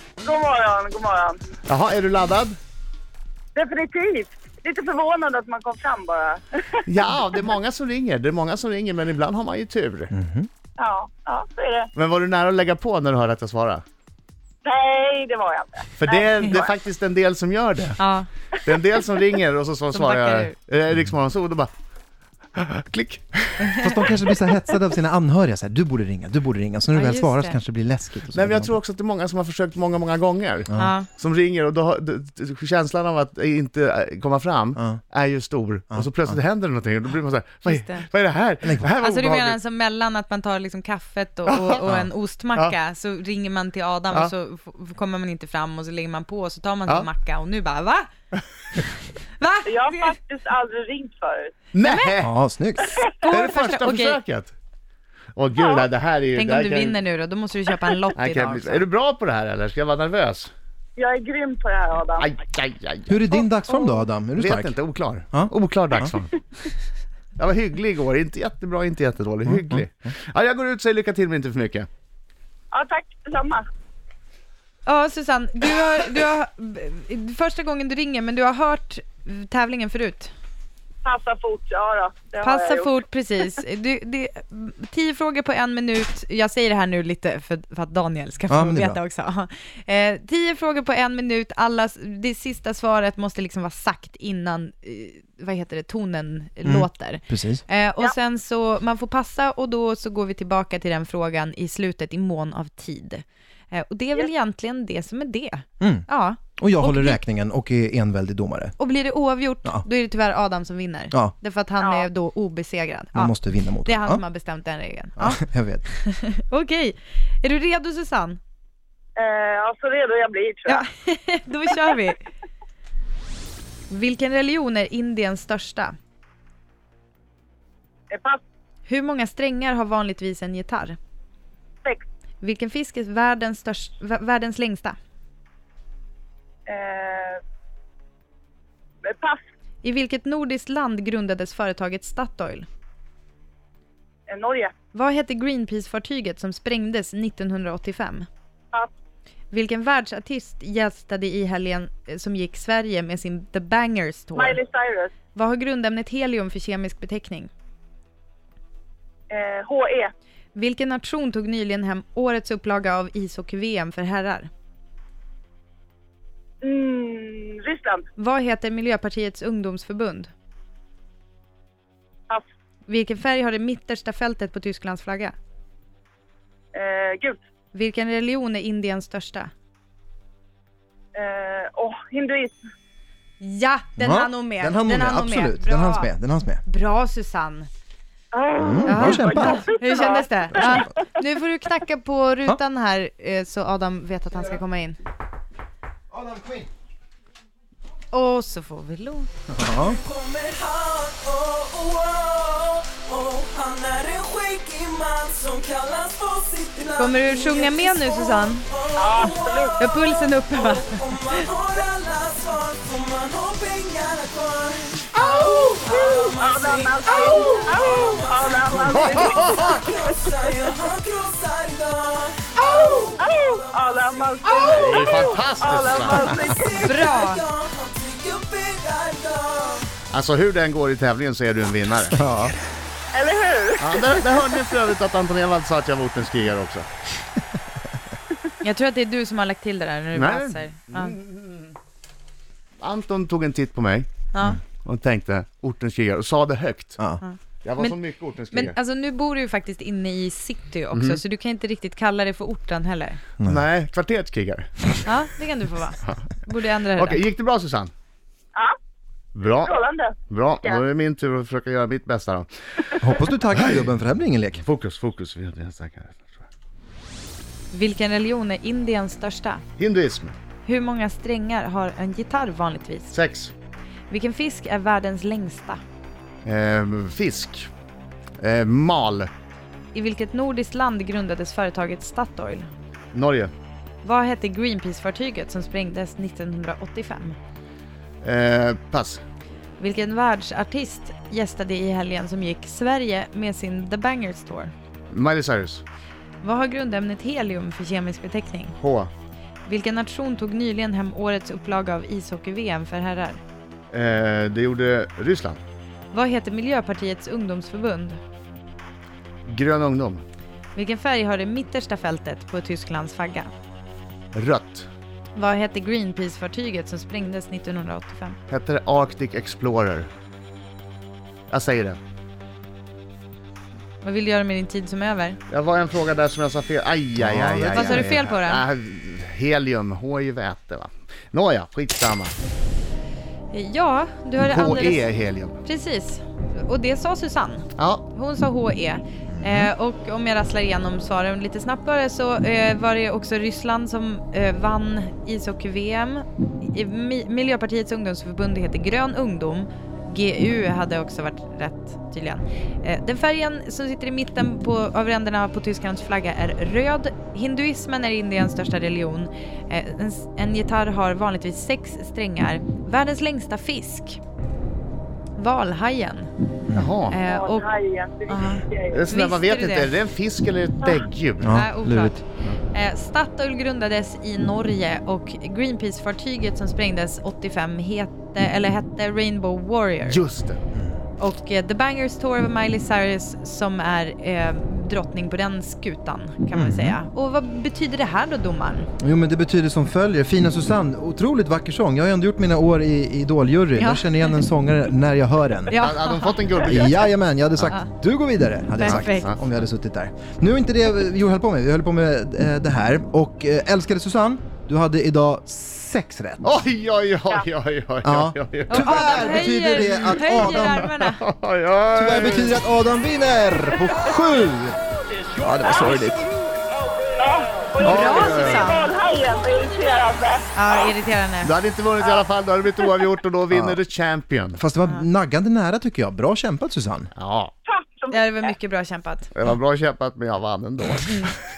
God morgon, god morgon. Jaha, är du laddad? Definitivt. Lite förvånad att man kom fram bara. Ja, det är många som ringer. Det är många som ringer, men ibland har man ju tur. ja, ja, så är det. Men var du nära att lägga på när du hörde att jag svarade? Nej, det var jag inte. För Nej, det, är- var det är jag faktiskt en del som gör det. Ja. Det är en del som ringer och så, så backar svarar jag eh, Riksmorgon så och då bara klick. Fast de kanske blir så här hetsade av sina anhöriga, så här, du borde ringa, du borde ringa. Så när du Ja, väl just svarar det. så kanske det blir läskigt. Och så Nej men jag blir tror också att det är många som har försökt många, många gånger. Ja. Som ringer och då, har- d- d- känslan av att inte eh, komma fram Ja. är ju stor. Och så plötsligt händer det någonting och då blir man så här, vad Just är, det. vad är det här? Det här var Alltså du menar obehagligt. alltså mellan att man tar liksom kaffet och, och, och en ostmacka, så ringer man till Adam Ja. och så f- kommer man inte fram och så lägger man på och så tar man Ja. sin macka och nu bara va? Va? inte. Jag har faktiskt aldrig ringt förut. Nej! de- Ja, snyggt. Det är det Första- första okej. försöket. Åh gud, det här- det här är ju... Tänk det här om du kan- vinner nu då, då måste du köpa en lott det här kan idag bli- också. Är du bra på det här eller? Ska jag vara nervös? Jag är grym på det här, Adam. Aj, aj, aj. Hur är din dagsform då Adam? Är du Vet stark? inte, oklar. Ja. Oklar dagsform. Jag var hygglig igår, inte jättebra, inte jättedålig. Mm, Hygglig. Ja, jag går ut och säger lycka till men inte för mycket. Ja, tack detsamma. Ja Susanne, du har, du har, b- första gången du ringer men du har hört eh, tävlingen förut. Passa fort, ja då. Det har jag Passa gjort. fort, precis. Du, det, tio frågor på en minut. Jag säger det här nu lite för, för att Daniel ska få Ja, men det är veta bra. också. Eh, tio frågor på en minut. Alla, det sista svaret måste liksom vara sagt innan, eh, vad heter det, tonen Mm. låter. Precis. Eh, och Ja. sen så, man får passa och då så går vi tillbaka till den frågan i slutet i mån av tid. Eh, och det är väl egentligen det som är det. Mm. Ja. Och jag håller vi- räkningen och är enväldig domare. Och blir det oavgjort, Ja. då är det tyvärr Adam som vinner. Ja. Därför att han Ja. är då obesegrad. Man Ja. måste vinna mot Det är dem. han ja. som har bestämt den regeln. Ja, jag vet. Okej, är du redo Susanne? Eh, ja, så redo jag blir tror jag. Då kör vi! Vilken religion är Indiens största? Eh, Pass Hur många strängar har vanligtvis en gitarr? sex. Vilken fisk är världens, störst, vä- världens längsta? Eh, pass I vilket nordiskt land grundades företaget Statoil? eh, Norge. Vad hette Greenpeace-fartyget som sprängdes 1985? Pass Vilken världsartist gästade i helgen eh, som gick Sverige med sin The Bangers Tour? Miley Cyrus. Vad har grundämnet helium för kemisk beteckning? Eh, HE. Vilken nation tog nyligen hem årets upplaga av ishockey-VM för herrar? Mm, Ryssland. Vad heter Miljöpartiets ungdomsförbund? Pass. Vilken färg har det mittersta fältet på Tysklands flagga? Eh, gult. Vilken religion är Indiens största? Eh, oh, hinduism. Ja, den ja, hann hon med. Den hann hon med, hann hon absolut. Bra. Den hanns med, den hanns med. Bra Susanne. Mm. Bra kämpat. Hur kändes det? Ja. Nu får du knacka på rutan här eh, så Adam vet att han ska komma in. Adam Quinn. Och så får vi låt. Ja. kommer han, oh, oh, oh, oh. Han är en skäggig man som kallas på sitt namn Kommer du sjunga med nu Susanne? Ja, absolut. Jag har pulsen uppe va? oh. Om man har alla svar får man ha pengarna kvar Adam Alsing. Adam Alsing. Han krossar, ja han krossar idag Adam Alsing. Det är fantastiskt! Adam va? Alsing. Bra! Ja, han trycker pengar idag Alltså hur den går i tävlingen så är du en vinnare. Ja. Eller hur? Ja, där, där hörde ni för övrigt att Anton Ewald sa att jag var ortens krigare också. Jag tror att det är du som har lagt till det där när du Nej. Mm. passar. Ja. Anton tog en titt på mig Ja. och tänkte ortens krigare och sa det högt. ja. Jag var Men- så mycket ortens krigare. Men alltså nu bor du ju faktiskt inne i city också, Mm. så du kan inte riktigt kalla det för orten heller. Nej, kvarterets krigare. Ja, det kan du få vara. Borde ändra det Okej, där. gick det bra Susanne? Ja. Bra, Strålande. bra. Då är det min tur att försöka göra mitt bästa då. Hoppas du taggar gubben för det här blir ingen lek. Fokus, fokus. Vi har det här starkare, tror jag. Vilken religion är Indiens största? Hinduism, Hur många strängar har en gitarr vanligtvis? sex, Vilken fisk är världens längsta? ehm, fisk, ehm, mal, I vilket nordiskt land grundades företaget Statoil? Norge, Vad hette Greenpeace-fartyget som sprängdes 1985? Ehm, pass, Vilken världsartist gästade i helgen som gick Sverige med sin The Bangers Tour? Miley Cyrus. Vad har grundämnet helium för kemisk beteckning? H. Vilken nation tog nyligen hem årets upplaga av ishockey-VM för herrar? Eh, det gjorde Ryssland. Vad heter Miljöpartiets ungdomsförbund? Grön ungdom. Vilken färg har det mittersta fältet på Tysklands flagga? Rött. Vad hette Greenpeace-fartyget som sprängdes 1985? Hette det Arctic Explorer? Jag säger det. Vad vill du göra med din tid som är över? Jag var en fråga där som jag sa fel. Aj, aj, aj, aj, Vad sa aj. du fel på då? Ah, helium, H är ju väte va. Nåja, skitsamma. Ja, du hörde HE är alldeles... helium. Precis. Och det sa Susanne. Ja, Hon sa HE. Eh, och om jag rasslar igenom svaren lite snabbare så eh, var det också Ryssland som eh, vann ishockey-VM. I- Mi- Miljöpartiets ungdomsförbund heter Grön ungdom. GU hade också varit rätt tydligen. Eh, den färgen som sitter i mitten på, av ränderna på Tysklands flagga är röd. Hinduismen är Indiens största religion. Eh, en, s- en gitarr har vanligtvis sex strängar. Världens längsta fisk. Valhajen. jaha. Eh, och Hajen, det visste jag Det är ju. sådär, man visste vet du inte, det? är det en fisk eller ett däggdjur? Ja, Nej, oklart. lurigt. Eh, Statoil grundades i Norge och Greenpeace-fartyget som sprängdes 85 hette, eller hette Rainbow Warrior. Just det. Och eh, The Bangers Tour med Miley Cyrus som är eh, drottning på den skutan kan Mm. man väl säga. Och vad betyder det här då domaren? Jo men det betyder som följer. Fina Susanne, otroligt vacker sång. Jag har ju ändå gjort mina år i i Idol-juryn. Ja. Jag känner igen en sångare när jag hör den. Ja. Hade de fått en guldbiljett? Jajamän, jag hade sagt du går vidare. Hade jag sagt, Perfekt. om vi hade suttit där. Nu är inte det vi höll på med, vi höll på med eh, det här. Och eh, älskade Susanne, du hade idag sex rätt. Oj, oj, oj, oj, oj, Ja. oj, oj. Och Adam betyder det att höjer Adam- armarna. Oj, oj. Det betyder att Adam vinner på sju! Ja, det var sorgligt. Ja, och jag Bra Oj, oj, oj. Susanne! Valhajen, det är irriterande. Ja, irriterande. Du hade inte vunnit i alla fall, då hade det blivit oavgjort och då vinner the champion. Fast det var naggande nära tycker jag. Bra kämpat Susanne. Ja, Tack så Ja, Det var mycket bra kämpat. det var bra kämpat men jag vann ändå.